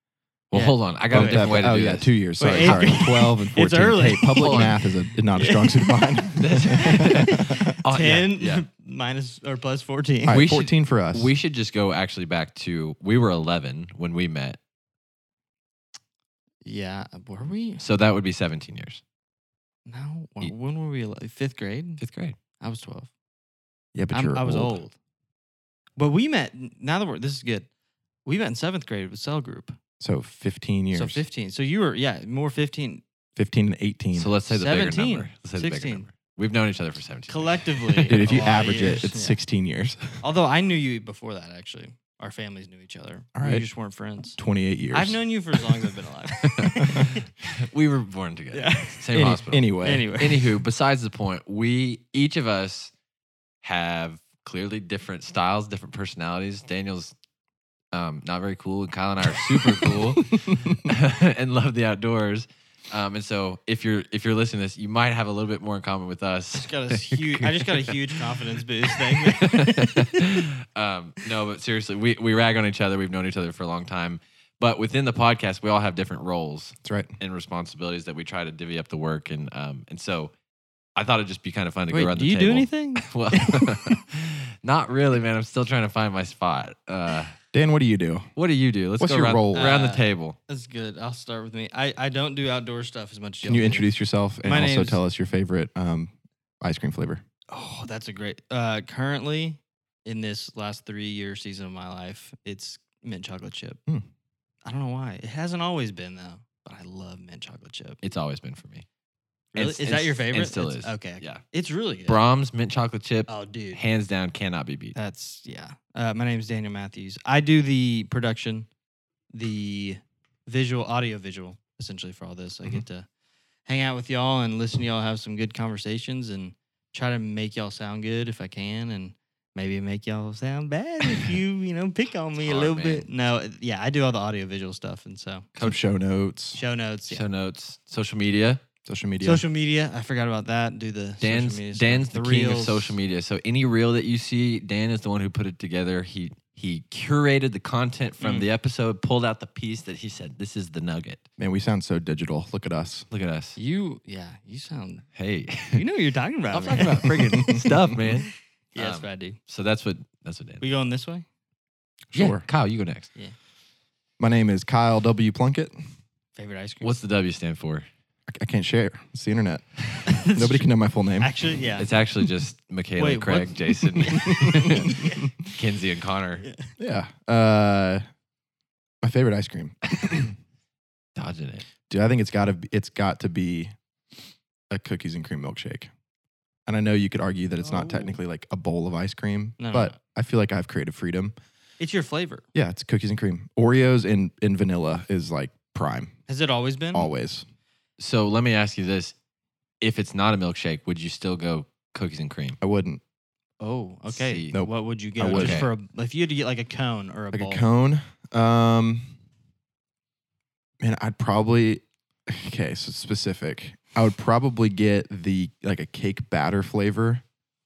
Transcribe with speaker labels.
Speaker 1: Well,
Speaker 2: Yeah.
Speaker 1: hold on. I got a
Speaker 2: Okay.
Speaker 1: different way to
Speaker 3: oh
Speaker 1: do
Speaker 3: yeah,
Speaker 1: this.
Speaker 3: two years.
Speaker 2: Wait,
Speaker 3: Sorry,
Speaker 2: eighth
Speaker 3: sorry.
Speaker 2: grade.
Speaker 3: 12 and 14.
Speaker 2: It's early.
Speaker 3: Hey, public
Speaker 1: Hold on.
Speaker 3: math is a, not a strong suit of mine.
Speaker 1: That's- Oh, yeah,
Speaker 2: 10
Speaker 1: yeah.
Speaker 2: minus or plus 14.
Speaker 3: All right,
Speaker 1: We should-
Speaker 3: 14 for us.
Speaker 1: We should just go actually back to we were 11 when we met.
Speaker 2: Yeah, were we?
Speaker 1: So that would be 17 years.
Speaker 2: No,
Speaker 1: Ye-
Speaker 2: when, when were we? ele- Fifth grade?
Speaker 1: Fifth grade.
Speaker 2: I was 12.
Speaker 3: yeah, but
Speaker 2: I'm-
Speaker 3: you're
Speaker 2: I was old. But we met, now that we're, this is good. We met in seventh grade with Cell Group.
Speaker 3: So 15 years.
Speaker 2: So 15. So you were, yeah, more 15
Speaker 3: 15 and 18.
Speaker 1: So let's say the bigger
Speaker 2: 17,
Speaker 1: number. Let's say the bigger
Speaker 2: 16.
Speaker 1: number. We've known each other for 17. years.
Speaker 2: collectively.
Speaker 3: Dude, if
Speaker 2: a
Speaker 3: you
Speaker 2: lot of
Speaker 3: average it,
Speaker 2: years.
Speaker 3: it's
Speaker 2: Oh, Yeah.
Speaker 3: 16 years.
Speaker 2: Although I knew you before that, actually. our families knew each other.
Speaker 3: All
Speaker 2: We
Speaker 3: right.
Speaker 2: just weren't friends.
Speaker 3: 28 years.
Speaker 2: I've known you for as long as I've been alive.
Speaker 1: we were born together.
Speaker 2: yeah.
Speaker 1: Same
Speaker 3: Any-
Speaker 1: hospital.
Speaker 3: Anyway.
Speaker 2: Anyway.
Speaker 1: Anywho, besides the point, we each of us have clearly different styles, different personalities. Daniel's um, not very cool, and Kyle and I are super cool and love the outdoors. Um, and so, if you're if you're listening to this, you might have a little bit more in common with us.
Speaker 2: Just got a huge. I just got a huge confidence boost. Thank you.
Speaker 1: um, no, but seriously, we we rag on each other. We've known each other for a long time, but within the podcast, we all have different roles
Speaker 3: That's right.
Speaker 1: and responsibilities that we try to divvy up the work and um and so I thought it'd just be kind of fun to go around the table.
Speaker 2: anything?
Speaker 1: Well, not really, man. I'm still trying to find my spot. Uh,
Speaker 3: Dan, what do you do?
Speaker 1: what do you do? Let's
Speaker 3: What's
Speaker 1: go
Speaker 3: your
Speaker 1: around,
Speaker 3: role?
Speaker 1: around the
Speaker 2: Uh,
Speaker 1: table.
Speaker 2: That's good. I'll start with me. I, I don't do outdoor stuff as much as
Speaker 3: Can you
Speaker 2: y'all do.
Speaker 3: introduce yourself and
Speaker 2: My
Speaker 3: also
Speaker 2: name's-
Speaker 3: tell us your favorite um, ice cream flavor?
Speaker 2: Oh, that's a great. Uh, currently, in this last three year season of my life, it's mint chocolate chip.
Speaker 3: Hmm.
Speaker 2: I don't know why. It hasn't always been though, but I love mint chocolate chip.
Speaker 1: It's always been for me.
Speaker 2: Really?
Speaker 1: It's-
Speaker 2: is that
Speaker 1: it's-
Speaker 2: your
Speaker 1: it
Speaker 2: favorite?
Speaker 1: still
Speaker 2: It's-
Speaker 1: is.
Speaker 2: Okay.
Speaker 1: Yeah.
Speaker 2: It's really good.
Speaker 1: Brahms mint chocolate chip,
Speaker 2: Oh, dude.
Speaker 1: hands down, cannot be beat.
Speaker 2: That's yeah. Uh, my name's Daniel Matthews. I do the production, the visual, audio visual, essentially for all this. I
Speaker 1: Mm-hmm.
Speaker 2: get to hang out with y'all and listen to y'all have some good conversations and try to make y'all sound good if I can, and maybe make y'all sound bad if you you know pick on me
Speaker 1: It's
Speaker 2: a
Speaker 1: hard,
Speaker 2: little
Speaker 1: man.
Speaker 2: bit. No, it- yeah, I do all the audio visual stuff, and so
Speaker 3: Some show notes,
Speaker 2: show notes, yeah.
Speaker 1: So notes, social media.
Speaker 3: social media.
Speaker 2: Social media, I forgot about that. Do the
Speaker 1: Dan's
Speaker 2: social media stuff.
Speaker 1: Dan's the, king of
Speaker 2: reels.
Speaker 1: social media. So any reel that you see, Dan is the one who put it together. He he curated the content from
Speaker 2: Mm.
Speaker 1: the episode, pulled out the piece that he said, "This is the nugget."
Speaker 3: Man, we sound so digital. Look at us.
Speaker 1: Look at us.
Speaker 2: You, yeah, you sound.
Speaker 1: Hey,
Speaker 2: You know what you're talking about.
Speaker 1: I'm
Speaker 2: man.
Speaker 1: talking about friggin' stuff, man.
Speaker 2: Yeah, that's
Speaker 1: Um,
Speaker 2: what I do.
Speaker 1: So that's what that's what Dan.
Speaker 2: We going this way?
Speaker 1: Yeah,
Speaker 3: Sure.
Speaker 1: Kyle, you go next.
Speaker 3: My name is Kyle W. Plunkett.
Speaker 2: Favorite ice cream?
Speaker 1: What's the W stand for?
Speaker 3: I, I can't share. It's the internet. Nobody can know my full name.
Speaker 2: Actually, yeah.
Speaker 1: Mm-hmm. It's actually just Michaela,
Speaker 2: Wait,
Speaker 1: Craig,
Speaker 2: what?
Speaker 1: Jason, Kinsey, and Connor.
Speaker 3: Yeah. Uh, my favorite ice cream.
Speaker 1: Dodging it.
Speaker 3: Dude, I think it's got to it's got to be a cookies and cream milkshake. And I know you could argue that it's
Speaker 2: Oh.
Speaker 3: not technically like a bowl of ice cream,
Speaker 2: No, no,
Speaker 3: but
Speaker 2: no.
Speaker 3: I feel like I have creative freedom.
Speaker 2: It's your flavor.
Speaker 3: Yeah, it's cookies and cream. Oreos and and vanilla is like prime
Speaker 2: Has it always been?
Speaker 3: always.
Speaker 1: So let me ask you this: If it's not a milkshake, would you still go cookies and cream?
Speaker 3: I wouldn't
Speaker 2: Oh, okay.
Speaker 1: See.
Speaker 3: Nope.
Speaker 2: What would you
Speaker 3: I
Speaker 2: get
Speaker 3: would.
Speaker 2: just
Speaker 1: Okay.
Speaker 2: for a, if you had to get like a cone or a
Speaker 3: like
Speaker 2: bowl?
Speaker 3: a cone. Um, man, I'd probably okay. So specific, I would probably get the like a cake batter flavor,